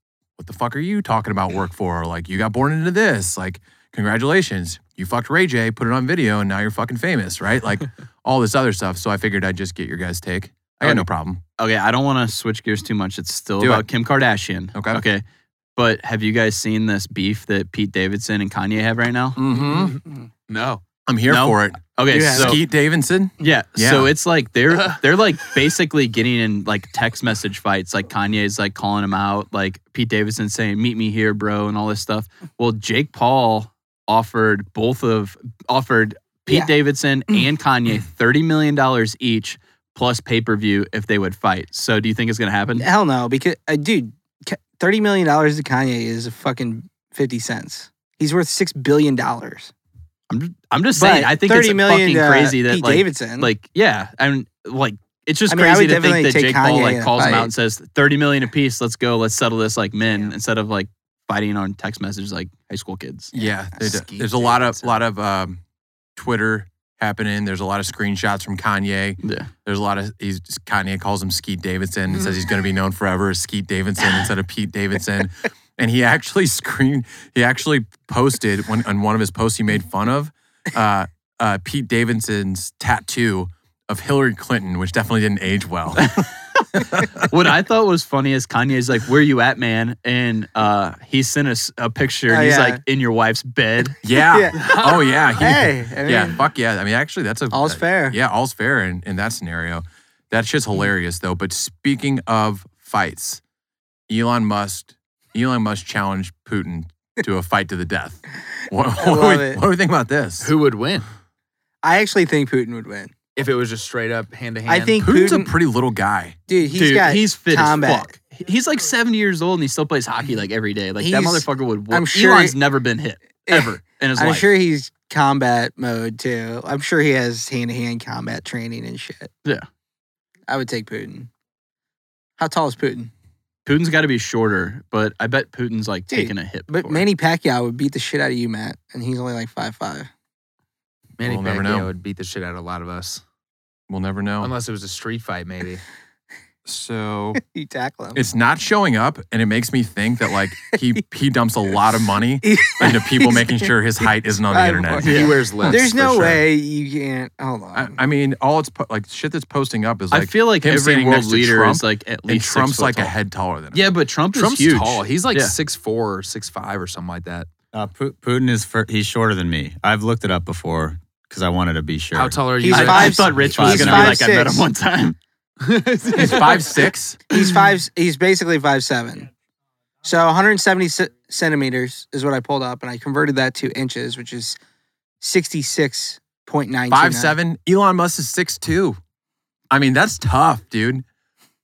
"What the fuck are you talking about work for?" Or like, "You got born into this." Like, congratulations, you fucked Ray J, put it on video, and now you're fucking famous, right? Like all this other stuff. So I figured I'd just get your guys' take. I got Okay. no problem. okay, I don't want to switch gears too much. It's still Do about it. Kim Kardashian. Okay. Okay. But have you guys seen this beef that Pete Davidson and Kanye have right now? Mm-hmm. No, I'm here No. for it. Okay, You have- so Skeet Davidson. Yeah, Yeah. So it's like they're they're like basically getting in like text message fights. Like Kanye's like calling him out, like Pete Davidson saying, Meet me here, bro, and all this stuff. Well, Jake Paul offered both of offered Pete Yeah. Mm. Davidson and Kanye thirty million dollars each plus pay-per-view if they would fight. So do you think it's gonna happen? Hell no, because uh, dude, K- thirty million dollars to Kanye is a fucking fifty cents. He's worth six billion dollars. I'm just, I'm just saying. I think it's fucking crazy that Pete like, Davidson. like yeah, and like it's just Mm-hmm. I mean, I crazy would to think definitely that take Jake Paul Kanye like in a calls him fight. out and says thirty million apiece. Let's go. Let's settle this like men Yeah. instead of like fighting on text messages like high school kids. Yeah, they do. Skeet there's a lot of Davidson. lot of um, Twitter happening. There's a lot of screenshots from Kanye. Yeah, There's a lot of he's Kanye calls him Skeet Davidson and says he's Mm-hmm. going to be known forever as Skeet Davidson instead of Pete Davidson. And he actually screen he actually posted when on one of his posts he made fun of uh, uh, Pete Davidson's tattoo of Hillary Clinton, which definitely didn't age well. what I thought was funny is Kanye's like, "Where you at, man?" And uh, he sent us a picture. and Oh, He's yeah. like in your wife's bed. Yeah. Oh yeah. He- hey, I mean, yeah. Fuck yeah. I mean, actually, that's a uh, all's fair. Mm-hmm. Yeah, all's fair in, in that scenario. That shit's hilarious though. But speaking of fights, Elon Musk, Elon Musk challenged Putin to a fight to the death. What, I what do love we, it. what do we think about this? Who would win I actually think Putin would win. if it was just straight up hand to hand? I think Putin's Putin, a pretty little guy. dude. He's Dude, got. he's fit combat. as fuck. He- He's like seventy years old and he still plays hockey like every day. Like that He's- motherfucker would. Whoop. I'm sure- Elon's never been hit ever in his I'm life. sure he's combat mode too. I'm sure he has hand to hand combat training and shit. Yeah. I would take Putin. How tall is Putin? Putin's got to be shorter, but I bet Putin's like Dude, taking a hit. But before. Manny Pacquiao would beat the shit out of you, Matt, and he's only like five five. Manny We'll never Pacquiao know. would beat the shit out of a lot of us, We'll never know. unless it was a street fight, maybe. so You tackle him. it's not showing up, and it makes me think that like he he dumps a lot of money into people making sure his height isn't on the Right, internet. Yeah. He wears less. There's for no sure. way you can't. Hold I, on. I mean, all it's po- like shit that's posting up is I like feel like him every sitting world next to leader Trump, is like at and least six Trump's foot like a tall. head taller than him. Yeah, but Trump Trump's is huge. tall. He's like Yeah. six four or six five or something like that. Uh, Pu- Putin is fir- he's shorter than me. I've looked it up before because I wanted to be sure. How tall are you? He's I, I five- thought Rich was he's gonna be like, I met five-six. him one time. He's five six. he's five. He's basically five seven. So 170 c- centimeters is what I pulled up, and I converted that to inches, which is 66.9. Five seven. Elon Musk is six two. I mean, that's tough, dude.